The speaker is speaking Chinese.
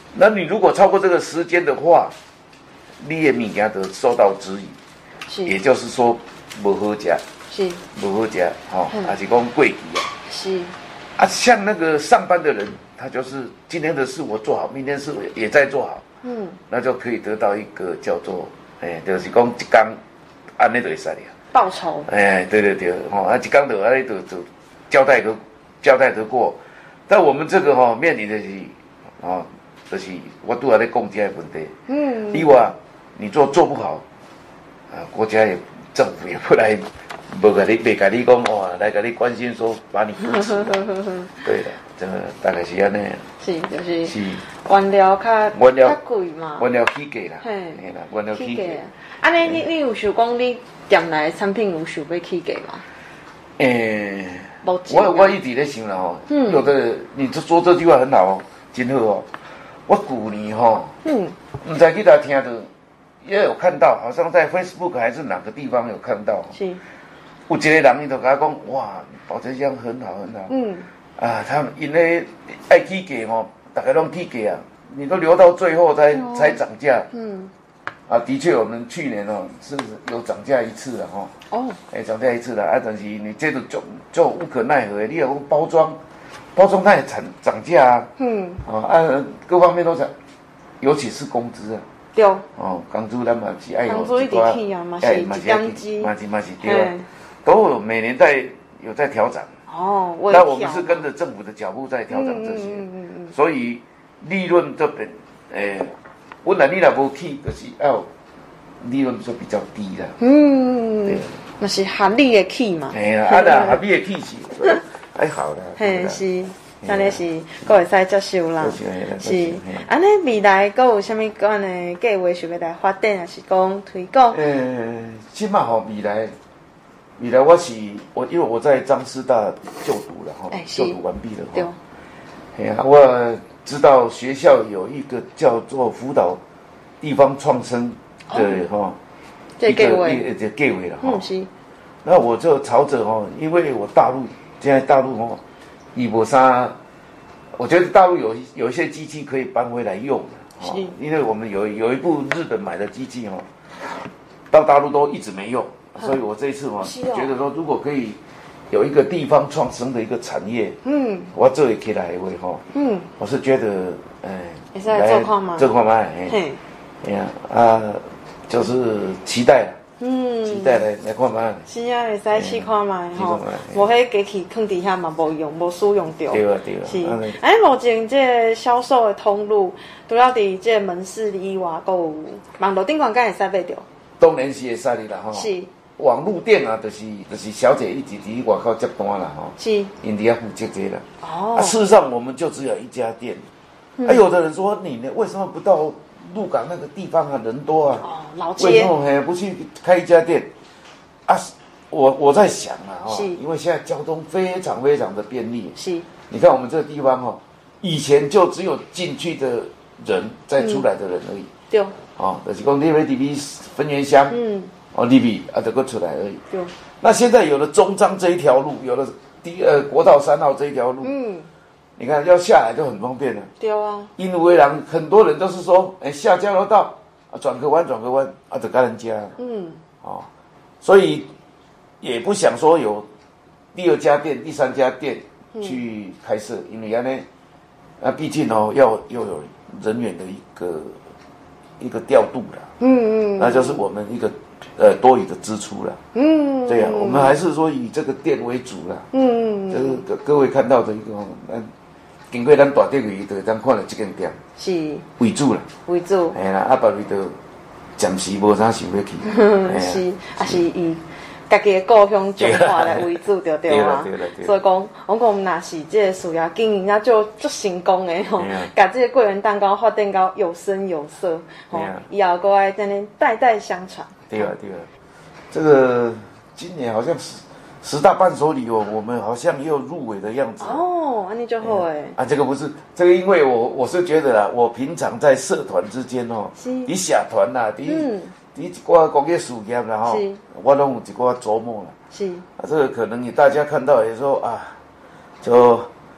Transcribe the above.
那你如果超过这个时间的话，你的物件都受到质疑。是，也就是说不好吃。是，不好吃，哦，还、嗯、是讲贵极啊。是，啊，像那个上班的人，他就是今天的事我做好，明天事也在做好。嗯，那就可以得到一个叫做，哎，就是讲一工安尼就会使了。报酬。哎，对对对，哦，啊，一工就安尼就就交代个交代得过。但我们这个吼面临的是，哦，就是我拄仔咧讲这个问题。嗯。另外，你做做不好，啊，国家也政府也不来，不给你，别给你讲哇，来给你关心说把你扶持。对的，真的大概是安尼。是，就是。是。原料较原料较贵嘛。原料起价啦。嘿。啦，原料起价。安尼，你你有想讲你店内产品有想要起价吗？诶。我我一直在想了哦，嗯、有的你这说这句话很好哦，真好哦。我旧年哈、哦，嗯，唔知去哪听的，也有看到，好像在 Facebook 还是哪个地方有看到。是。有一个人伊就甲我讲，哇，保真箱很好很好。嗯。啊，他们因为爱起价哦，大家拢起价啊，你都留到最后才、哦、才涨价。嗯。啊，的确，我们去年哦是有涨价一次的哈。哦。哎，涨价一次的啊，但是你这个就就无可奈何，你有包装，包装它也涨涨价啊。嗯。啊，各方面都涨，尤其是工资啊。对。哦，工资咱嘛是爱有。工资一点起啊，嘛是涨机。嘛是嘛是对。都有每年在有在调整。哦。那我们是跟着政府的脚步在调整这些。嗯嗯嗯。所以利润这边，哎。本来你若无起，就是要利润就比较低啦。嗯，对，那是合理的起嘛。哎呀，啊那合理的起是还好啦。嘿，是，那你是各会使接受啦。是，安尼未来阁有啥物款的计划想要来发展，还是讲推广？嗯，起码吼未来，未来我是我，因为我在张师大就读了哈，就读完毕了。对。哎呀，我。知道学校有一个叫做辅导地方创生的哈，一个一个计划了哈。那我就朝着哈，因为我大陆现在大陆哦，一波沙，我觉得大陆有有一些机器可以搬回来用因为我们有有一部日本买的机器哦，到大陆都一直没用，所以我这一次哈，觉得说如果可以。有一个地方创生的一个产业，嗯，我做一起来一位哈，嗯，我是觉得，哎，来这块吗？这块吗？嘿，哎呀啊，就是期待，嗯，期待来来看嘛。是啊，会使去看嘛，吼，无迄机器放底下嘛，无用，无使用到。对啊，对啊。是，哎，目前这个销售的通路，主要伫这个门市以外，还有网络顶管，敢会使买到？当然是会使的啦，哈。是。网络店啊，就是就是小姐一直在外口接单了哈，是，因地要负责这啦。哦，啊，事实上我们就只有一家店。嗯、啊，有的人说你呢，为什么不到鹿港那个地方啊，人多啊？哦，老街。为什么还不去开一家店？啊，我我在想啊，哈，因为现在交通非常非常的便利。是，你看我们这个地方哈，以前就只有进去的人，再出来的人而已。嗯、对。哦，就是讲你要入去分园乡。嗯。哦，利比啊，得个出来而已。对。那现在有了中彰这一条路，有了第呃国道三号这一条路，嗯，你看要下来就很方便了。对啊。因为人很多人都是说，哎，下交流道啊，转个弯，转个弯啊，得跟人家。嗯。哦，所以也不想说有第二家店、第三家店去开设，嗯、因为呢，那毕竟哦，要要有人员的一个一个调度了。嗯嗯。那就是我们一个。呃，多余的支出了，嗯，这样我们还是说以这个店为主了，嗯，这是各各位看到的一个，嗯，经过咱大店里头，咱看了这间店是。为主了，为主，哎啦，阿爸里头暂时无啥想要去，是，啊是。以家己的故乡彰化来为主，对对啊，所以讲，我讲那是这个事业经营啊，就就成功的吼，把这个桂圆蛋糕发展到有声有色，吼，以后过来在那代代相传。对啊，对啊，这个今年好像十十大伴手礼哦，我们好像也有入围的样子。哦，那你就好哎啊，这个不是这个，因为我我是觉得啊，我平常在社团之间哦，一社团呐，你你一挂工业事业然后我拢有一挂琢磨了，是啊，这个可能你大家看到也说啊，就